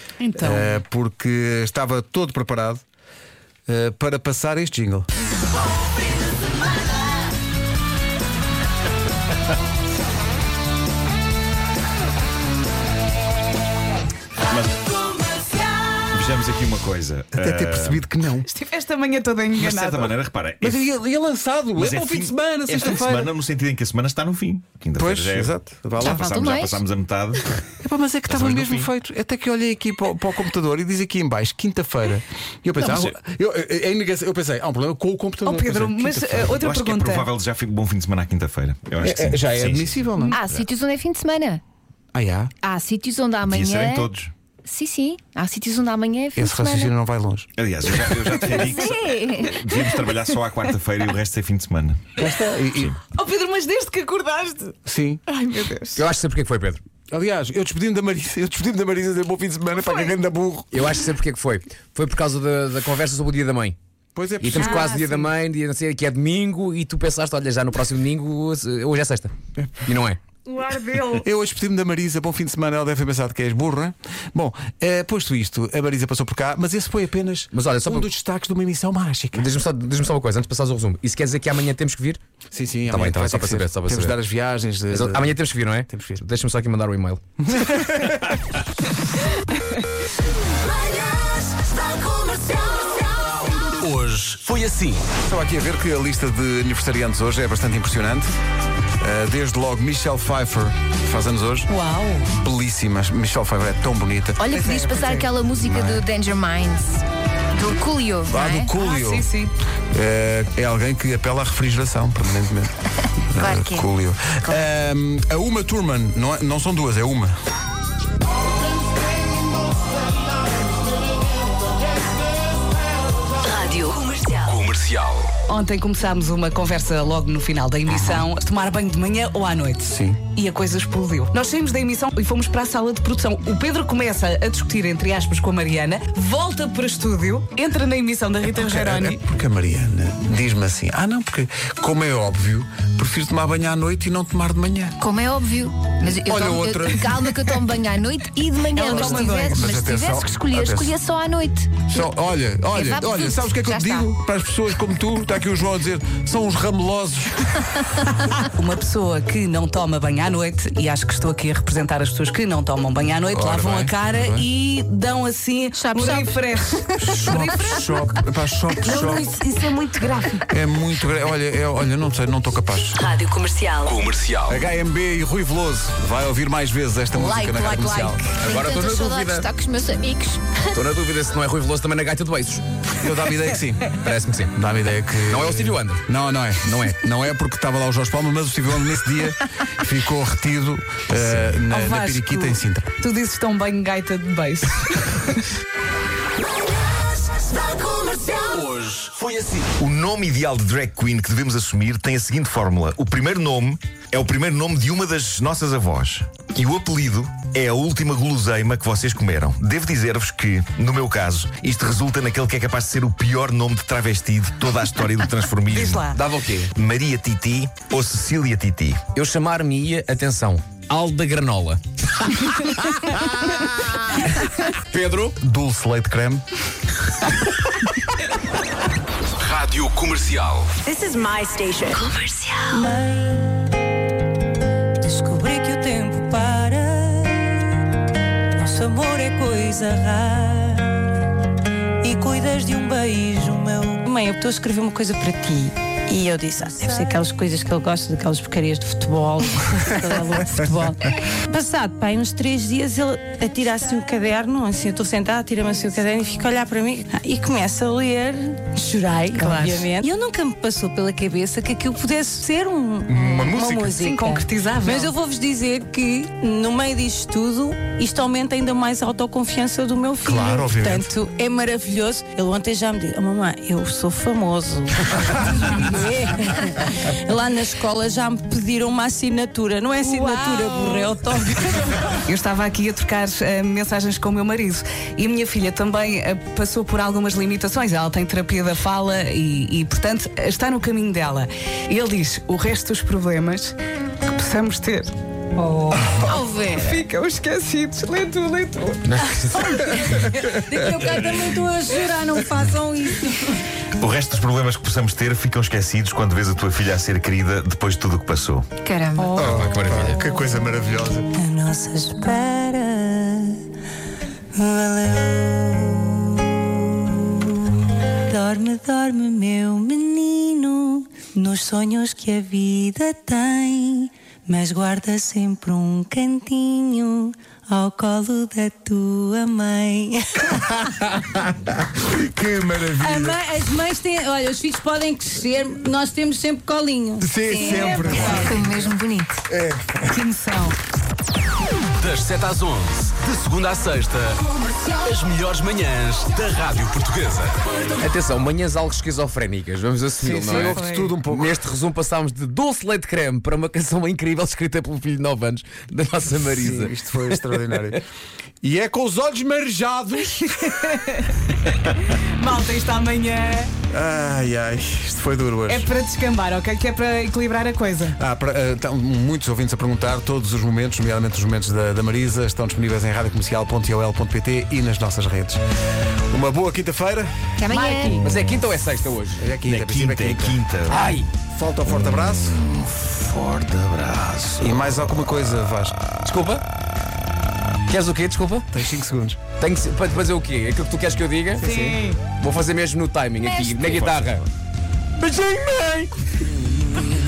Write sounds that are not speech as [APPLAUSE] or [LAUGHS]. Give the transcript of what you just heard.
Então. É. Eh, porque estava todo preparado eh, para passar este jingle. Vejamos aqui uma coisa. Até ter Ah, percebido que não. Estiveste a manhã toda Mas de certa enganada. maneira, repara. Mas é- e é, e é lançado, mas é, para o fim de semana, é fim de sexta-feira. semana, no sentido em que a semana está no fim. Quinta-feira Pois, já é- exato. Vá Já lá. passámos, já mais. passámos [LAUGHS] a metade. Epá, mas é que estava Mas no mesmo fim. feito. Até que olhei aqui para, o- para o computador e diz aqui em baixo, quinta-feira. E eu pensei, Não, mas ah, eu, eu, em negação, eu pensei, há um problema com o computador. Oh Pedro, Pensei, mas quinta-feira. eh, outra Eu acho que é pergunta. provável já fique bom fim de semana à quinta-feira. Eu acho que É- é- sim. já é Sim, Ah, sim. admissível, não? Há sítios onde é fim de semana. Ah, já. Há sítios onde amanhã. Devia ser é? em todos. Sim, sim. Há sítios onde amanhã é fim Esse de raciocínio semana. é. não vai longe. Aliás, eu já, [LAUGHS] eu já defendi que Sim. devíamos trabalhar só à quarta-feira e o resto é fim de semana. Já está. E- e- Oh Pedro, mas desde que acordaste. sim. Ai meu [LAUGHS] Deus. Eu acho que sei porque é que foi, Pedro. Aliás, eu despedi-me da Marisa, eu despedi-me da Marisa de bom fim de semana para ganhando da burro. Eu acho que sei porque é que foi. Foi por causa da, da conversa sobre o dia da mãe. Pois é, E estamos possível. quase dia da mãe, dia não sei, que é domingo, e tu pensaste, olha, já no próximo domingo, se- hoje é sexta. E não é. O ar dele. Eu hoje pedi-me da Marisa, bom fim de semana, ela deve ter pensado que és burra. Bom, eh, posto isto, a Marisa passou por cá, mas esse foi apenas Mas olha, só um para- Tá dos destaques de uma emissão mágica. Diz-me só, diz-me só uma coisa, antes de passares o resumo. Isso quer dizer que amanhã temos que vir? Sim, sim, Tá amanhã bem, tá bem, vai só ter para que ser. saber, só para Temos de saber. dar as viagens. De, Mas de- amanhã temos que vir, não é? Temos que vir. Deixa-me só aqui mandar o e-mail. Manhãs da Comercial. Hoje foi assim. Estava aqui a ver que a lista de aniversariantes hoje é bastante impressionante. Eh, desde logo Michelle Pfeiffer, que faz anos hoje. Uau. Belíssima, Michelle Pfeiffer é tão bonita. Olha, podias passar aquela música do Danger Minds. Do Coolio. Lá não do é? Coolio. Ah, sim, sim. Eh, é alguém que apela à refrigeração permanentemente. Ah, Claro que é. Coolio. Ahm, a Uma Turman, não, é- não são duas, é uma. Rádio Comercial. Comercial. Ontem começámos uma conversa logo no final da emissão, tomar banho de manhã ou à noite. Sim. E a coisa explodiu. Nós saímos da emissão e fomos para a sala de produção. O Pedro começa a discutir, entre aspas, com a Mariana, volta para o estúdio, entra na emissão da [LAUGHS] Rita É Rogeroni. porque a Mariana diz-me assim: ah, não, porque, como é óbvio, prefiro tomar banho à noite e não tomar de manhã. Como é óbvio. Mas eu Olha tomo- eu- outra. calma que eu tomo banho à noite e de manhã. Ela mas se toma tivesse, dois. mas Mas se atenção, tivesse que escolher, atenção. escolhia só à noite. Só- olha, olha, vá olha, tudo. sabes o que é que Já eu te está. digo para as pessoas como tu? Está aqui o João a dizer: são uns ramelosos. Uma pessoa que não toma banho à noite, e acho que estou aqui a representar as pessoas que não tomam banho à noite, Ora lavam bem, a cara ora e dão assim Chape, um chape. refresh. Shop, shop, pá, shop, shop. Isso, é muito gráfico. É muito. gra- Olha, é- olha, não sei, não estou capaz. Rádio Comercial. Comercial. HMB e Rui Veloso vai ouvir mais vezes esta Like, música na like, rádio like. comercial. Tenho Agora estou na tantas saudades de dúvida. Estar com os meus amigos. Estou na dúvida se não é Rui Veloso também na gaita de beijos. Eu dava a ideia que sim. Parece-me que sim. Dá-me a ideia que. Não é o Stevie Wonder. Não, não é, não é. Não é porque estava lá o Jorge Palma, mas o Stevie Wonder nesse dia ficou [LAUGHS] retido eh, na, Ó, na Vasco, periquita em Sintra. Tu dizes tão bem gaita de beijo. Manhãs da Comercial. Hoje foi assim. O nome ideal de drag queen que devemos assumir tem a seguinte fórmula: o primeiro nome é o primeiro nome de uma das nossas avós. E o apelido é a última guloseima que vocês comeram. Devo dizer-vos que, no meu caso, isto resulta naquele que é capaz de ser o pior nome de travesti de toda a [LAUGHS] história do transformismo. Diz lá. Dava o quê? Maria Titi ou Cecília Titi. Eu chamar-me-ia, atenção, Alda Granola. Pedro? Dulce Leite Creme. Rádio Comercial. This is my station. Comercial. Descobri que o tempo para. Nosso amor é coisa rara. E cuidas de um beijo, meu. Mãe, eu estou a escrever uma coisa para ti. E eu disse, ah, deve ser aquelas coisas que ele gosta, daquelas porcarias de futebol, [LAUGHS] ele é louco de futebol. Passado, pai, uns três dias, ele atira assim o caderno, assim, eu estou sentada, atira-me assim o caderno e fica a olhar para mim Ah, e começa a ler. Chorei, obviamente. E eu nunca me passou pela cabeça que aquilo pudesse ser um- uma, música. Sim, concretizável. Mas eu vou-vos dizer que, no meio disto tudo, isto aumenta ainda mais a autoconfiança do meu filho. Claro, obviamente. Portanto, é maravilhoso. Ele ontem já me disse: oh, Mamãe, eu sou famoso. É. Lá na escola já me pediram uma assinatura. Não é assinatura, burro, é autógrafo. Eu estava aqui a trocar eh, mensagens com o meu marido e a minha filha também eh, passou por algumas limitações. Ela tem terapia da fala e, e, portanto, está no caminho dela. E ele diz: o resto dos problemas que possamos ter. Oh, Ao ver. Ficam esquecidos. Lê tu, lê tu. Eu cá também estou a jurar, não façam isso. O resto dos problemas que possamos ter ficam esquecidos quando vês a tua filha a ser querida depois de tudo o que passou. Caramba. que maravilha. Que coisa maravilhosa. A nossa espera valeu. Dorme, dorme, meu menino, nos sonhos que a vida tem, mas guarda sempre um cantinho ao colo da tua [LAUGHS] mãe. Que maravilha. as mães têm, olha, os filhos podem crescer, nós temos sempre colinho. Ah, Sim, sempre. Foi mesmo bonito. Que emoção. Das 7 às 11, de segunda à sexta, as melhores manhãs da Rádio Portuguesa. Atenção, manhãs algo esquizofrénicas, vamos assumir, não é? Houve tudo um pouco. Neste resumo passámos de Doce Leite Creme para uma canção incrível escrita pelo filho de 9 anos da nossa Marisa. Sim, isto foi extraordinário. E é com os olhos marejados. Malta, isto amanhã Ai, ai, isto foi duro hoje. é para descambar, ok? Que é para equilibrar a coisa. Ah, pra- ah, estão muitos ouvintes a perguntar, todos os momentos, nomeadamente os momentos da, da Marisa, estão disponíveis em radiocomercial.ol.pt e nas nossas redes. Uma boa quinta-feira. Até amanhã. Mas é quinta ou é sexta hoje? É quinta, Na princípio quinta, é quinta. Ai! Falta um forte abraço Forte abraço. e mais alguma coisa, Vasco. Desculpa? Queres o quê? Desculpa? Tens 5 segundos. Tenho que, para fazer o quê? Aquilo que tu queres que eu diga? Sim. Vou fazer mesmo no timing aqui, na guitarra. Beijinho, mãe!